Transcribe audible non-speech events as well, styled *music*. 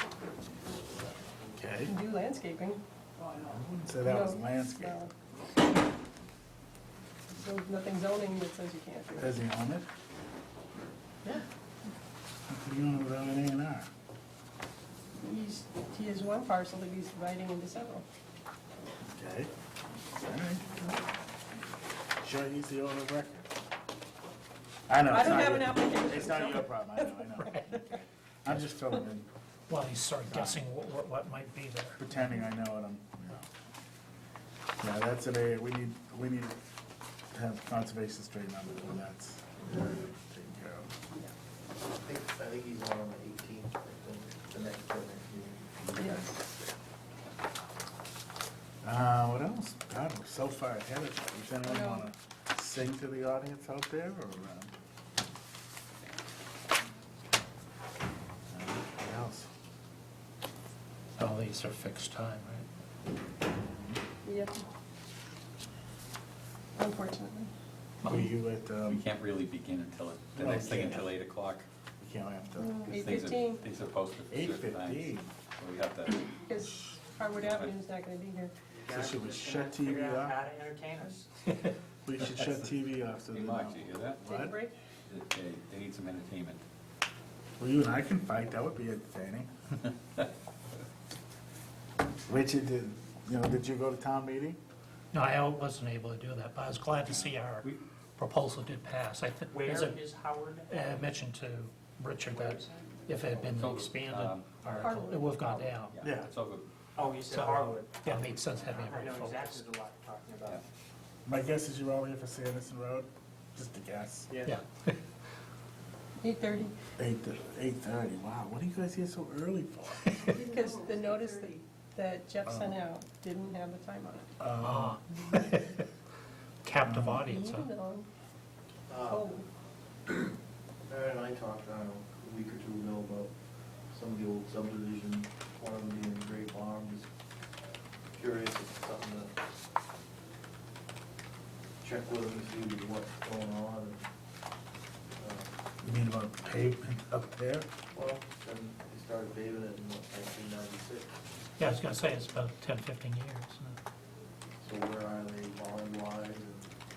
Okay. you can do landscaping. So that was No, landscape. no. So Nothing zoning that says you can't do it. Does he own it? *laughs* Yeah. How could he own it without an A and R? He's, he has one parcel that he's dividing into several. Okay. All right. Sure, he's the owner of record. I know. I it's don't not have your- an application. It's not your problem, I know, I know. Okay. I'm just filling in, Well, he's sort of guessing what, what- what might be there. pretending I know what I'm, you know. Yeah, that's an area, we need, we need to have conservation straightened out, and that's taken care of. I think, I think he's on the eighteenth, the next, the next meeting. Yes. Uh, what else? God, we're so far ahead of it. Does anyone wanna sing to the audience out there, or? uh, What else? All Oh, these are fixed time, right? Yep. Unfortunately. Were you at, We um, can't really begin until, it- the No, next thing can't. until eight o'clock. we can't have to, Mm. 'cause Eight things are- fifteen Things are posted for eight certain times. fifteen? So we have to, is Harwood Avenue's not gonna be here. So should we shut TV off? We should shut TV off so hey they Mark, know. do you hear that? Take a What? break. They- They, they need some entertainment. Well, you and I can fight, that would be *laughs* entertaining. Richard, did, you know, did you go to town meeting? No, I wasn't able to do that, but I was glad to see our proposal did pass. I think, Where as I is Howard? uh, mentioned to Richard, that if it had been an expanded Um, article, it would have gone down. Yeah. It's over, Oh, you said So- Harwood. That made sense having I it know refocused. exactly the lot you're talking yeah. about. My guess is you're all here for Sanderson Road, just a guess. Yeah, Eight thirty, Eight, eight thirty, wow, what are you guys here so early for? because the notice that- that Jeff sent out didn't have the time on it. Um, Oh. Ah. *laughs* *laughs* captive audience, huh? Even though, Uh, oh, Barry and I talked, I don't know, a week or two ago about some of the old subdivision, one of them being Great Farm, just curious if it's something to check with them and see what's going on and, uh, You mean about pavement up there? well, then they started paving it in what, nineteen ninety-six, Yeah, I was gonna say, it's about 10, 15 years. huh? so where are they bond wise and